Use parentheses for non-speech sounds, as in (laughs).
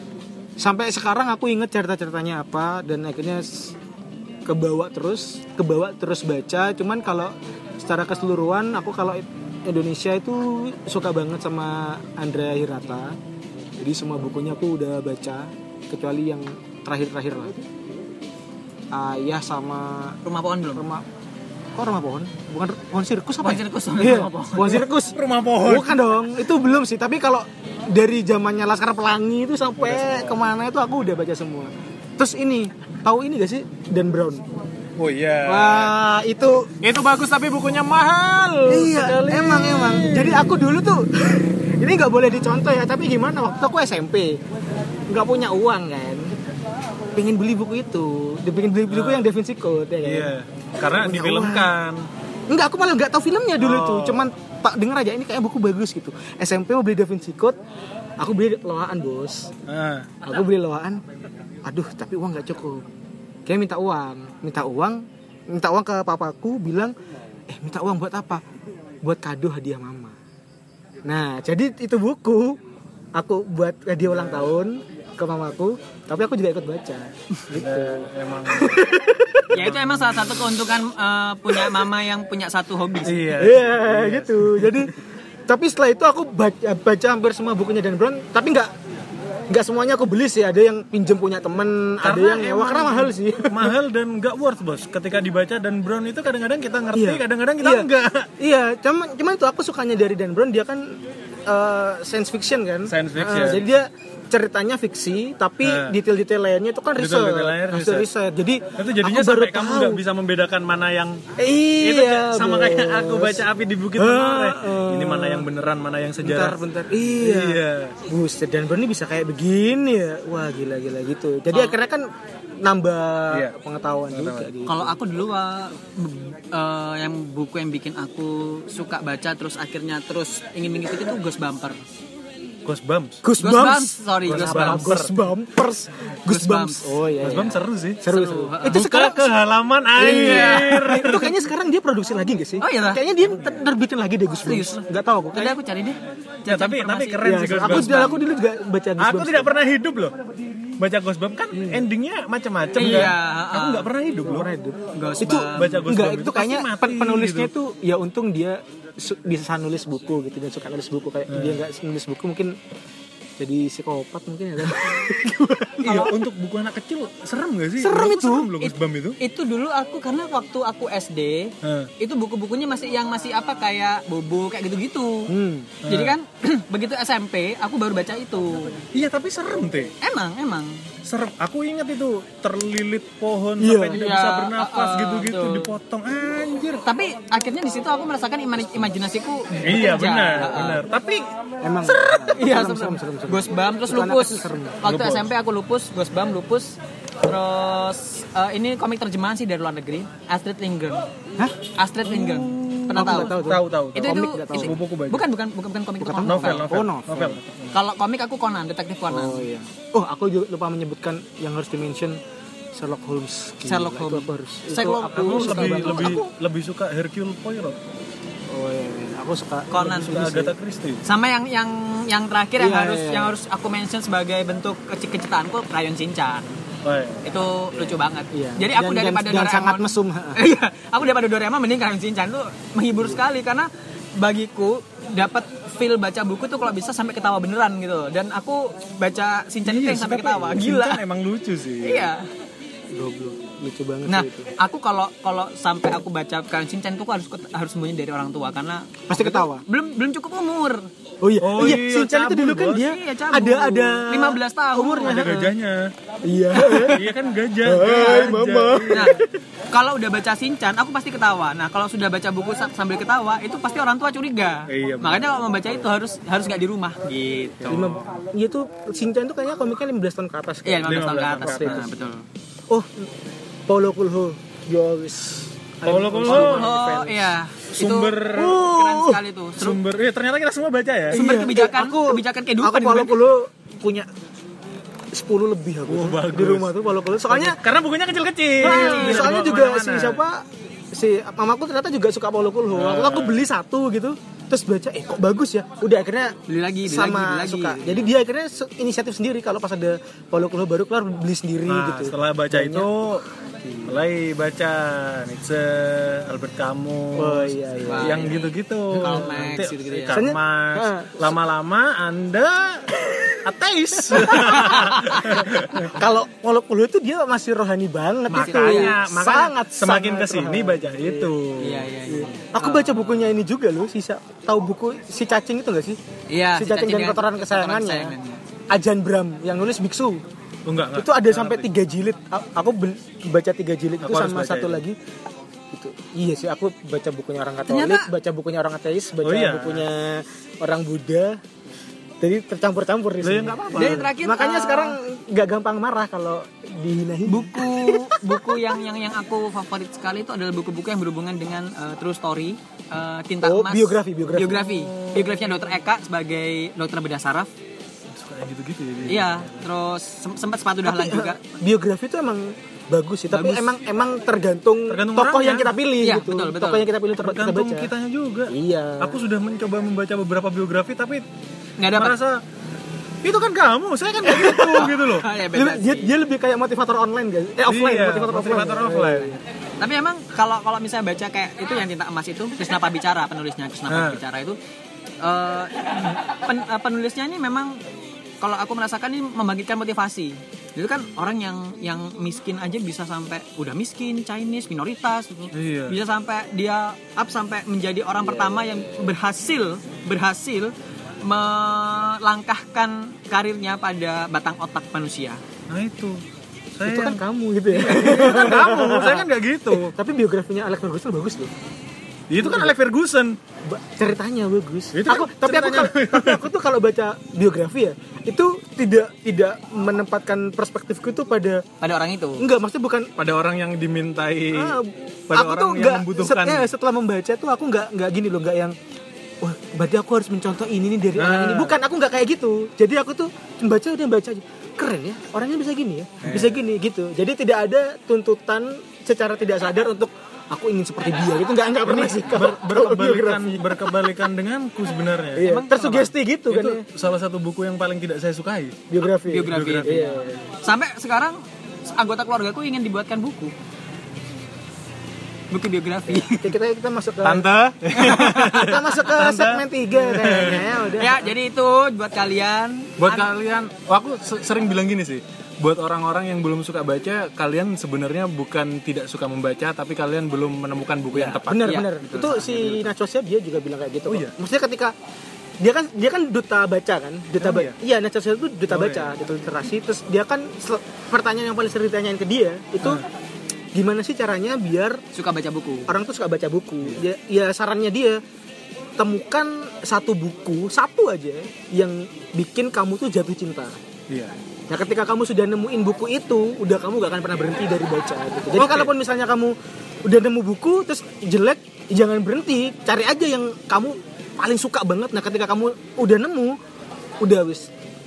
sampai sekarang aku inget cerita ceritanya apa dan akhirnya s- kebawa terus kebawa terus baca cuman kalau secara keseluruhan aku kalau Indonesia itu suka banget sama Andrea Hirata jadi semua bukunya aku udah baca kecuali yang terakhir-terakhir lah ayah sama Rumah pohon belum? rumah kok rumah pohon bukan ru- pohon sirkus apa Pohon ya? sirkus, iya, rumah pohon. pohon sirkus Rumah pohon. bukan dong itu belum sih tapi kalau dari zamannya laskar pelangi itu sampai kemana itu aku udah baca semua terus ini tahu ini gak sih Dan Brown Oh iya. wah itu Itu bagus tapi bukunya mahal. iya emang emang jadi aku dulu tuh (laughs) ini nggak boleh dicontoh ya tapi gimana waktu aku SMP nggak punya uang kan pengen beli buku itu pengen beli buku yang Da Vinci Code ya kan? Iya. Karena difilmkan. Enggak, aku malah nggak tahu filmnya dulu Oh. tuh. Cuman tak denger aja ini kayak buku bagus gitu. SMP mau beli Da Vinci Code, aku beli loaan, Bos. Nah, Aku beli loaan. Aduh, tapi uang nggak cukup. Kayak minta uang, minta uang, minta uang ke papaku bilang, "Eh, minta uang buat apa?" Buat kado hadiah mama. Nah, jadi itu buku aku buat hadiah ulang tahun ke mamaku, tapi aku juga ikut baca. Gitu. emang Ya itu emang salah satu keuntungan eh, punya mama yang punya satu hobi. sih. iya. Iya gitu. Jadi tapi setelah itu aku baca, baca hampir semua bukunya Dan Brown, tapi nggak nggak semuanya aku beli sih. Ada yang pinjem punya temen, ada yang nyewa emang karena mahal sih. mahal dan nggak worth bos ketika dibaca dan brown itu kadang-kadang kita ngerti Iya. kadang-kadang kita Iya. enggak Iya, cuman cuman itu aku sukanya dari Dan Brown dia kan eh, science fiction kan. Science fiction. Eh, jadi dia ceritanya fiksi, tapi Eh. detail-detail lainnya itu kan riset. Detail-detail lainnya Hasil riset. riset. Jadi itu jadinya aku baru sampai kamu tahu. nggak bisa membedakan mana yang Iya, itu kayak sama kayak Bos. aku baca api di bukit Ah, Menare. ah. ini mana yang beneran mana yang bentar sejarah bentar iya, Iya. buset dan Bernie bisa kayak begini ya wah gila gila gitu jadi akhirnya kan nambah Oh. Iya. pengetahuan juga gitu. Kalau aku dulu Wak, b- eh, yang buku yang bikin aku suka baca terus akhirnya terus ingin mengikuti itu Ghost Bumper. Goosebumps Goosebumps, sorry, Goosebumps. Goosebumps Goosebumps Goosebumps. oh iya, iya. Goosebumps seru sih seru, seru. itu Buka sekarang ke halaman Iya. air itu kayaknya sekarang dia produksi lagi gak sih? Oh, iya, Pak. Kayaknya dia ter- terbitin lagi deh Goosebumps. Serius? Gak tau aku. Tadi aku cari deh. Ya, tapi tapi keren Iya, sih aku, Goosebumps aku dulu juga baca aku Goosebumps. Iya. tidak pernah hidup loh baca Goosebumps kan endingnya macam-macam Iya, kan? ah. aku nggak pernah hidup loh Goosebumps. itu Baca Ghost enggak Bomb itu itu kayaknya pasti mati, pen- penulisnya gitu. itu ya untung dia su- bisa nulis buku gitu dan suka nulis buku kayak Iya. dia nggak nulis buku mungkin jadi psikopat (laughs) mungkin ya kan? Iya, untuk buku anak kecil serem gak sih? Serem Menurutku itu. Serem loh Goosebumps itu. Itu dulu aku karena waktu aku SD, Eh. itu buku-bukunya masih yang masih apa kayak bobo kayak gitu-gitu. hmm. Jadi kan (clears throat) begitu SMP aku baru baca itu. Iya, tapi serem teh. Emang, emang. Serem. Aku ingat itu terlilit pohon Iya. sampai tidak Iya, bisa bernafas uh-uh, gitu-gitu betul. dipotong Ah, anjir. Tapi akhirnya di situ aku merasakan ima- imajinasiku Iya, bekerja. benar, Ha, ha. benar. Eh, Tapi emang serem Iya, serem serem serem, serem. Gosbam terus Itu anak lupus. kecil serem. Waktu SMP aku lupus, Gosbam lupus. Terus eh, ini komik terjemahan sih dari luar negeri, Astrid Lindgren. Hah? Astrid Lindgren. Pernah Aku nggak tahu? tuh. tahu tahu. Itu tahu. itu, Komik nggak tahu. itu- Buku buku banyak. bukan bukan bukan komik itu komik. novel, novel, Oh, novel. novel. Kalau komik aku Conan, detektif Conan. oh iya oh aku juga lupa menyebutkan yang harus dimention Sherlock Holmes Gila, Sherlock itu Holmes. aku harus itu Sherlock aku Holmes suka Lebih banget. lebih lebih suka Hercule Poirot, oh iya, iya. aku suka Conan. suka Agatha Christie. Sama yang yang yang terakhir yang Iya, harus iya, iya. yang harus aku mention sebagai bentuk kecil-kecitaanku Crayon Shinchan. Wah, ya. itu lucu banget. Iya. Jadi aku Dan- dan- daripada dan Doraemon sangat mesum. (laughs) Iya, aku daripada Doraemon mending Karim Shinchan tuh menghibur sekali karena bagiku dapat feel baca buku tuh kalau bisa sampai ketawa beneran gitu. Dan aku baca Shinchan Iya, itu yang sampai ketawa, gila. (laughs) ya? Shinchan emang lucu sih. Iya. Goblok, lucu banget Nah, sih itu. aku kalau kalau sampai aku baca Karim Shinchan tuh aku harus harus sembunyi dari orang tua karena Pasti ketawa. belum belum cukup umur. Oh iya, Oh iya, iya, Shinchan itu cabul, dulu kan bos. dia Iya, cabul. ada ada 15 tahun. umurnya. Ada gajahnya. Iya. (laughs) Iya kan gajah. Hai mama. Nah, kalau udah baca Shinchan, aku pasti ketawa. Nah, kalau sudah baca buku sa- sambil ketawa, itu pasti orang tua curiga. Iya, benar. Makanya kalau membaca itu harus harus nggak di rumah gitu. Lima, iya tuh Shinchan tuh kayaknya komiknya 15 tahun ke atas kan. Iya, 15 tahun ke 15 atas. tahun ke atas. Nah, betul. Oh, Paulo Coelho. Yoris. Paulo Coelho. Oh, iya. Sumber- itu, keren sekali tuh. Seru. Sumber. Iya ternyata kita semua baca ya. Sumber kebijakan, kebijakan kan kehidupan. Iya, Aku Paulo gimana? Coelho punya 10 lebih aku. Wah, tuh. bagus. Iya, Di rumah tuh Paulo Coelho. Soalnya Karena bukunya kecil-kecil. Nah, soalnya Dibawa juga si kemana-mana. siapa si mamaku ternyata juga suka Paulo Coelho. Aku, Nah. aku beli satu gitu, terus baca eh kok bagus ya. Udah akhirnya Beli lagi, beli lagi, beli sama lagi. suka. Jadi dia akhirnya se- inisiatif sendiri kalau pas ada Paulo Coelho baru keluar beli sendiri Nah, gitu. setelah baca itu mulai baca Nietzsche, Albert Camus, Oh, iya, iya. yang gitu-gitu. Karl Marx, Nanti- gitu-gitu ya. Karl Soalnya- nah, Marx. Heeh. Lama-lama Anda ateis. (laughs) kalau Paulo Coelho itu dia masih rohani banget itu. makanya, makanya sangat semakin sangat kesini rohani. baca itu. Iya, iya, iya. Aku baca bukunya ini juga loh, sisa tahu buku si cacing itu gak sih? Iya, si Si cacing, Cacing dan yang- kotoran Kotoran kesayangannya. Kesayangannya. Ajan Bram yang nulis biksu. Oh, enggak, enggak. itu ada sampai tiga jilid A- aku bel- baca tiga jilid Aku itu harus sama baca satu itu. lagi itu iya sih aku baca bukunya orang Katolik Ternyata- baca bukunya orang ateis baca Oh iya. bukunya orang Buddha jadi tercampur-campur di Loh, ya sini. nggak apa-apa. Dan yang terakhir makanya eh, sekarang nggak gampang marah kalau dihina-hina buku buku yang yang yang aku favorit sekali itu adalah buku-buku yang berhubungan dengan eh, true story eh, tinta Oh, emas biografi, biografi. biografi biografinya dokter Eka sebagai dokter bedah saraf Suka yang gitu-gitu ya. dia. iya terus sem- sempat sepatu dahlan juga biografi itu emang bagus sih tapi Bagus. emang emang tergantung, Tergantung tokoh orangnya. yang kita pilih Iya, gitu betul, betul. tokoh yang kita pilih tempat kita Tergantung baca kitanya juga. iya Aku sudah mencoba membaca beberapa biografi tapi nggak dapat merasa itu kan kamu, saya kan nggak (laughs) gitu gitu loh. (laughs) Ah, ya, Lebih- bebas dia, sih. dia lebih kayak motivator online guys eh offline Iya, motivator, motivator offline, iya. offline. tapi emang kalau kalau misalnya baca kayak itu yang tinta emas itu Krishna Pabicara penulisnya Krishna Nah. Pabicara itu eh, pen- eh, penulisnya ini memang kalau aku merasakan ini membangkitkan motivasi itu kan orang yang yang miskin aja bisa sampai udah miskin Chinese minoritas gitu. Iya. bisa sampai dia up sampai menjadi orang pertama yang berhasil berhasil melangkahkan karirnya pada batang otak manusia Nah itu. Saya itu kan (laughs) yang- kamu gitu ya (laughs) itu kan kamu, saya kan nggak gitu. Eh, tapi biografinya Alex Ferguson bagus loh Itu kan Alex Ferguson. Ba- ceritanya bagus Itu aku kan tapi aku ceritanya. kalau- tapi aku tuh kalau baca biografi ya itu tidak tidak menempatkan perspektifku tuh pada pada orang itu enggak maksudnya bukan Pada orang yang dimintai, ah, aku pada tuh orang enggak yang membutuhkan. setelah, setelah membaca tuh aku enggak enggak gini loh enggak yang wah berarti aku harus mencontoh ini nih dari orang Nah. ini bukan aku enggak kayak gitu jadi aku tuh membaca udah baca aja keren ya orangnya bisa gini ya Eh. bisa gini gitu jadi tidak ada tuntutan secara tidak sadar untuk aku ingin seperti dia gitu enggak enggak pernah sih kalau Ber- berkebalikan biografi. berkebalikan denganku sebenarnya. Iya, tersugesti gitu kan itu ya. salah satu buku yang paling tidak saya sukai. Biografi. biografi, Iya. sampai sekarang anggota keluargaku ingin dibuatkan buku buku biografi Oke, Ya, kita kita masuk ke Tante, kita masuk ke segmen 3 kayaknya ya udah. ya jadi itu buat kalian buat kalian, oh, aku se- sering bilang gini sih. Buat orang-orang yang belum suka baca, kalian sebenarnya bukan tidak suka membaca, tapi kalian belum menemukan buku yang tepat. Benar, Iya, benar. Itu si Nacho Siap dia juga bilang kayak gitu. Oh, kok. iya? Maksudnya ketika dia kan dia kan duta baca kan, duta baca. Emang Iya, Nacho Siap itu duta Oh, baca, duta literasi. Terus dia kan sel- pertanyaan yang paling sering ditanyain ke dia itu Ah. gimana sih caranya biar suka baca buku orang tuh suka baca buku. Iya. Ya, ya sarannya dia temukan satu buku, satu aja yang bikin kamu tuh jatuh cinta. Iya. Nah ketika kamu sudah nemuin buku itu, udah kamu gak akan pernah berhenti dari baca gitu. Jadi Oke. kalaupun misalnya kamu udah nemu buku terus jelek, jangan berhenti, cari aja yang kamu paling suka banget. Nah ketika kamu udah nemu, udah wis